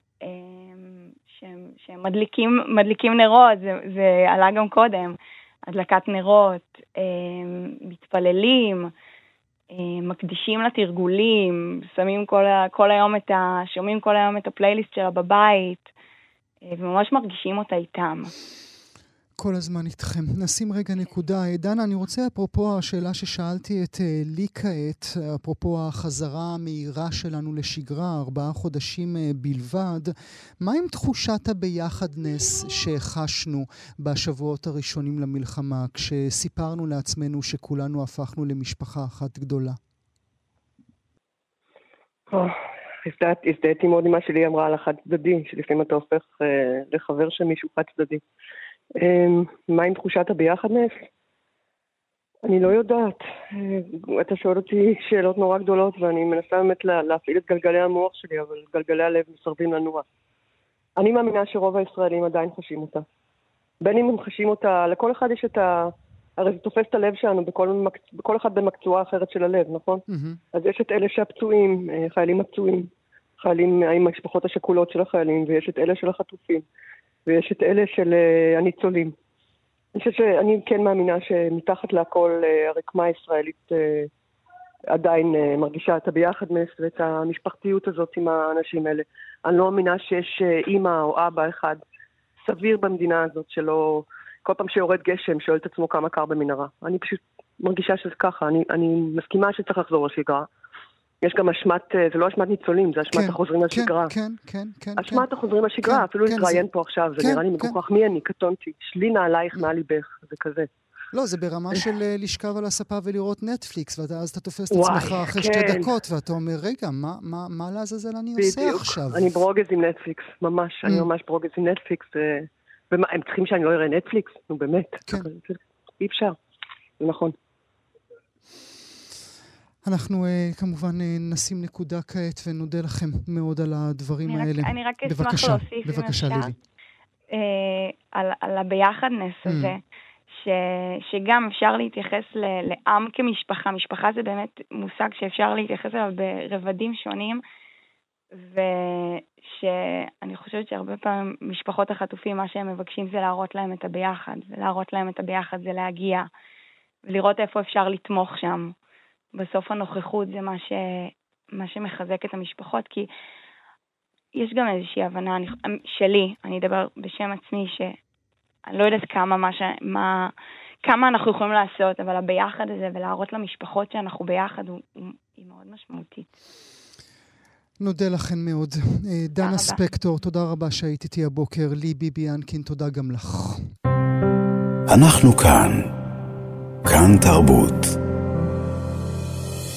שהם, שהם מדליקים, מדליקים נרות, זה, זה עלה גם קודם, הדלקת נרות, אה, מתפללים, אה, מקדישים לתרגולים, שמים כל, כל היום את ה... שומעים כל היום את הפלייליסט שלה בבית, אה, וממש מרגישים אותה איתם. כל הזמן איתכם. נשים רגע נקודה. דנה, אני רוצה, אפרופו השאלה ששאלתי את אה, לי כעת, אפרופו החזרה המהירה שלנו לשגרה, ארבעה חודשים אה, בלבד, מה עם תחושת הביחדנס שחשנו בשבועות הראשונים למלחמה, כשסיפרנו לעצמנו שכולנו הפכנו למשפחה אחת גדולה? הזדהיתי מאוד עם מה שלי אמרה על החד צדדי, שלפעמים אתה הופך אה, לחבר של מישהו חד צדדי. אמ, מה עם תחושת הביחדנס? אני לא יודעת. אה, אתה שואל אותי שאלות נורא גדולות ואני מנסה באמת להפעיל את גלגלי המוח שלי, אבל גלגלי הלב מסרבים לנוע. אני מאמינה שרוב הישראלים עדיין חשים אותה. בין אם הם חשים אותה, לכל אחד יש את ה... הרי זה תופס את הלב שלנו בכל, בכל אחד במקצועה אחרת של הלב, נכון? Mm-hmm. אז יש את אלה שהפצועים, אה, חיילים הפצועים, חיילים עם המשפחות השכולות של החיילים, ויש את אלה של החטופים. ויש את אלה של uh, הניצולים. אני חושבת שאני כן מאמינה שמתחת להכל uh, הרקמה הישראלית uh, עדיין מרגישה את הביחדנס ואת המשפחתיות הזאת עם האנשים האלה. אני לא מאמינה שיש אימא או אבא אחד סביר במדינה הזאת שלא... כל פעם שיורד גשם שואל את עצמו כמה קר במנהרה. אני פשוט מרגישה שזה ככה, אני, אני מסכימה שצריך לחזור לשגרה. יש גם אשמת, אה, זה לא אשמת ניצולים, זה אשמת כן, החוזרים כן, לשגרה. כן, כן, כן. אשמת כן, החוזרים לשגרה, כן, אפילו כן, להתראיין זה... פה עכשיו, זה כן, נראה לי כן. מגוחך. מי אני? קטונתי. שלי נעלייך מעל ליבך, זה כזה. לא, זה ברמה של אה, לשכב על הספה ולראות נטפליקס, ואז אתה תופס את עצמך אחרי שתי כן. דקות, ואתה אומר, רגע, מה, מה, מה לעזאזל אני עושה עכשיו? אני ברוגז עם נטפליקס, ממש, אני mm. ממש ברוגז עם נטפליקס. אה, ומה, הם צריכים שאני לא אראה נטפליקס? נו, באמת. כן. אי אפשר, זה נכון. אנחנו uh, כמובן uh, נשים נקודה כעת ונודה לכם מאוד על הדברים אני האלה. רק, אני רק אשמח להוסיף, בבקשה, לילי. Uh, על, על הביחדנס mm. הזה, ש, שגם אפשר להתייחס ל, לעם כמשפחה. משפחה זה באמת מושג שאפשר להתייחס אליו ברבדים שונים, ושאני חושבת שהרבה פעמים משפחות החטופים, מה שהם מבקשים זה להראות להם את הביחד, ולהראות להם את הביחד זה להגיע, ולראות איפה אפשר לתמוך שם. בסוף הנוכחות זה מה, ש... מה שמחזק את המשפחות, כי יש גם איזושהי הבנה אני... שלי, אני אדבר בשם עצמי, שאני לא יודעת כמה, מה ש... מה... כמה אנחנו יכולים לעשות, אבל הביחד הזה ולהראות למשפחות שאנחנו ביחד הוא, הוא, היא מאוד משמעותית. נודה לכן מאוד. אה, דנה ספקטור, תודה רבה שהיית איתי הבוקר. לי ביבי אנקין, תודה גם לך. אנחנו כאן. כאן תרבות.